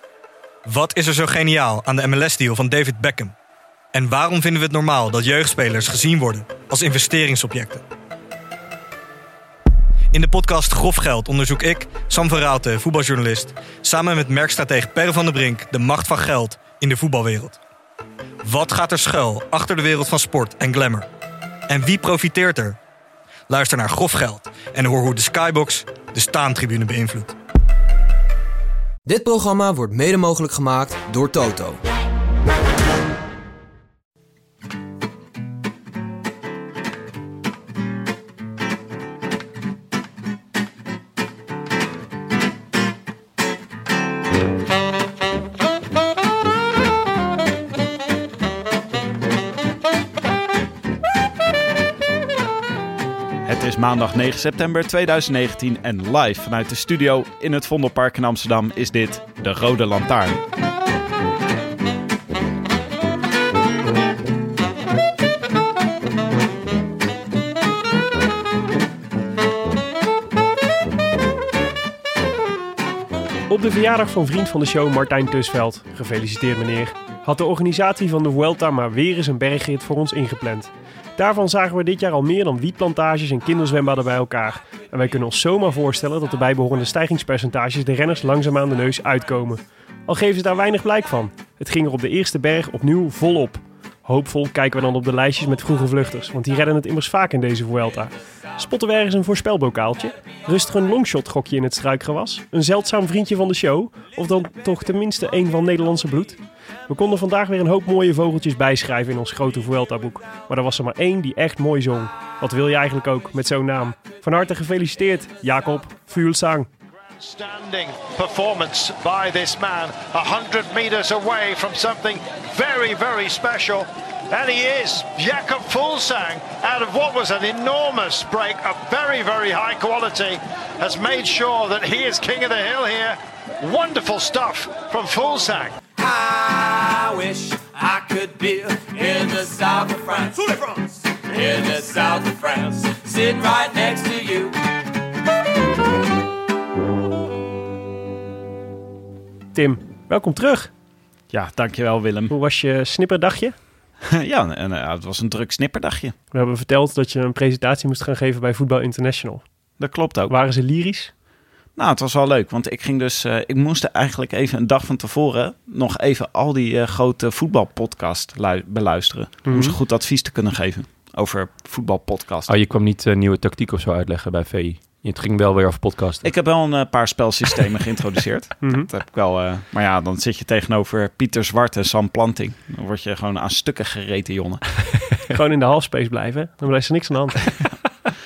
Wat is er zo geniaal aan de MLS-deal van David Beckham? En waarom vinden we het normaal dat jeugdspelers gezien worden als investeringsobjecten? In de podcast Grof Geld onderzoek ik, Sam van Raalte, voetbaljournalist, samen met merkstratege Per van der Brink de macht van geld in de voetbalwereld. Wat gaat er schuil achter de wereld van sport en glamour? En wie profiteert er? Luister naar Grof Geld en hoor hoe de Skybox de staantribune beïnvloedt. Dit programma wordt mede mogelijk gemaakt door Toto. Het is maandag 9 september 2019 en live vanuit de studio in het Vondelpark in Amsterdam is dit De Rode Lantaarn. Op de verjaardag van vriend van de show Martijn Tusveld, gefeliciteerd meneer, had de organisatie van de Vuelta maar weer eens een bergrit voor ons ingepland. Daarvan zagen we dit jaar al meer dan wietplantages en kinderzwembaden bij elkaar. En wij kunnen ons zomaar voorstellen dat de bijbehorende stijgingspercentages de renners langzaam aan de neus uitkomen. Al geven ze daar weinig blijk van. Het ging er op de eerste berg opnieuw volop. Hoopvol kijken we dan op de lijstjes met vroege vluchters, want die redden het immers vaak in deze Vuelta. Spotten we ergens een voorspelbokaaltje? Rustig een longshot-gokje in het struikgewas? Een zeldzaam vriendje van de show? Of dan toch tenminste één van Nederlandse bloed? We konden vandaag weer een hoop mooie vogeltjes bijschrijven in ons grote Vuelta-boek. Maar er was er maar één die echt mooi zong. Wat wil je eigenlijk ook met zo'n naam? Van harte gefeliciteerd, Jacob Fuglsang. Outstanding performance by this man, 100 meters away from something very, very special. And he is Jakob Fulsang, out of what was an enormous break of very, very high quality, has made sure that he is king of the hill here. Wonderful stuff from Fulsang. I wish I could be in the south of France. In the south of France, sitting right next to you. Tim, welkom terug. Ja, dankjewel Willem. Hoe was je snipperdagje? ja, en, eh, het was een druk snipperdagje. We hebben verteld dat je een presentatie moest gaan geven bij Voetbal International. Dat klopt ook. Waren ze lyrisch? Nou, het was wel leuk, want ik ging dus, eh, ik moest eigenlijk even een dag van tevoren nog even al die eh, grote voetbalpodcast lui- beluisteren. Om ze goed advies te kunnen geven over voetbalpodcast. Oh, je kwam niet eh, nieuwe tactiek of zo uitleggen bij VI. Het ging wel weer over podcasten. Ik heb wel een eh, paar spelsystemen geïntroduceerd. Mhm. Dat heb ik wel. eh, maar ja, dan zit je tegenover Pieter Zwart en Sam Planting. Dan word je gewoon aan stukken gereten, jongen. Gewoon in de halfspace blijven, hè? dan blijft er niks aan de hand.